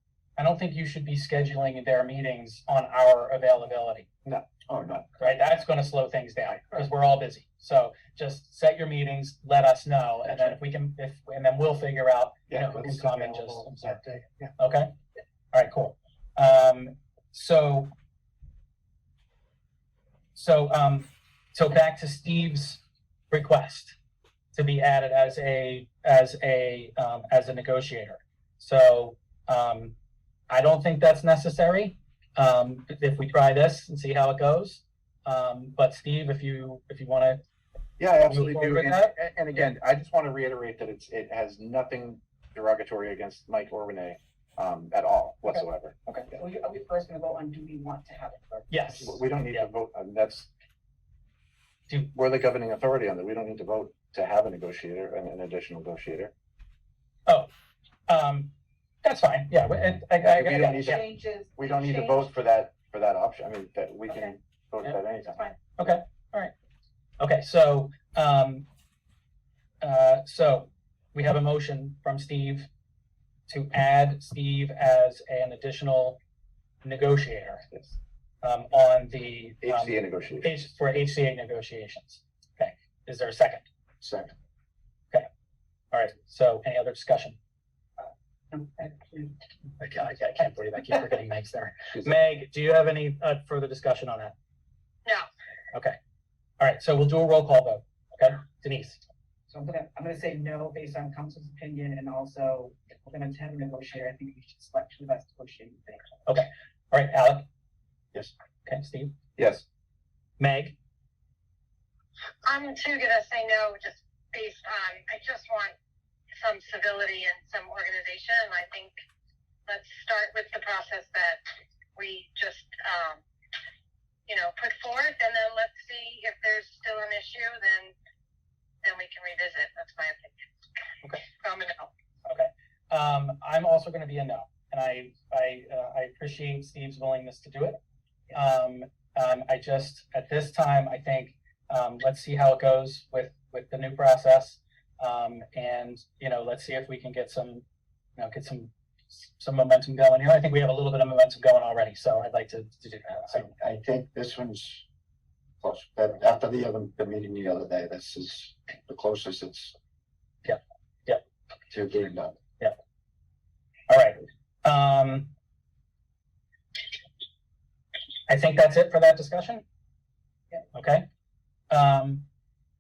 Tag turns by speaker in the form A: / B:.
A: I don't think you should be scheduling their meetings on our availability,
B: Oh, no.
A: right? That's gonna slow things down, because we're all busy. So just set your meetings, let us know, and then if we can, if, and then we'll figure out, you know, who can come and just observe.
B: Yeah.
A: Okay, all right, cool. Um, so. So, um, so back to Steve's request to be added as a, as a, um, as a negotiator. So, um, I don't think that's necessary, um, if we try this and see how it goes. Um, but Steve, if you, if you wanna,
B: Yeah, I absolutely
A: forward
B: do.
A: with
B: And,
A: that?
B: and again, I just want to reiterate that it's, it has nothing derogatory against Mike or Renee, um, at all whatsoever.
C: Okay,
B: Yeah.
C: well, you- are we first gonna vote on do we want to have it? or-
A: yes,
B: We don't need to
A: Yeah.
B: vote, I mean, that's,
A: Do-
B: we're the governing authority on that. We don't need to vote to have a negotiator, an, an additional negotiator.
A: Oh, um, that's fine, yeah, and, I, I,
B: We don't need to-
A: yeah,
C: Changes.
B: We don't need to
C: change-
B: vote for that, for that option. I mean, that we can
C: Okay.
B: vote
A: Yeah.
B: that anytime.
C: That's fine.
A: okay, so, um, uh, so we have a motion from Steve to add Steve as an additional negotiator,
B: Yes.
A: um, on the, um,
B: HCA negotiation.
A: H, for HCA negotiations. Okay, is there a second?
B: Second.
A: All right, so any other discussion?
C: Um, actually,
A: I can't, I can't believe I keep forgetting Meg's there. Meg, do you have any, uh, further discussion on that?
D: No.
A: Okay, all right, so we'll do a roll call vote, okay? Denise?
C: So I'm gonna, I'm gonna say no based on council's opinion and also if we're gonna have a negotiator, I think we should select two of us to negotiate. with them.
A: All right, Alec?
B: Yes.
A: Okay, Steve?
B: Yes.
A: Meg?
E: I'm too gonna say no, just based on, I just want some civility and some organization, and I think let's start with the process that we just, um, you know, put forth, and then let's see if there's still an issue, then, then we can revisit, that's my opinion.
A: Okay.
E: So I'm a no.
A: Okay. Um, I'm also going to be a no, and I I uh, I appreciate Steve's willingness to do it. Um, um, I just at this time I think um, let's see how it goes with with the new process, um, and you know let's see if we can get some you know get some some momentum going here. I think we have a little bit of momentum going already, so I'd like to, to do that. So,
F: I, I think this one's close, but after the other, the meeting the other day, this is the closest it's.
A: Yep, yep.
F: To being done.
A: all right. Um, I think that's it for that discussion.
C: Yeah.
A: Okay. Um,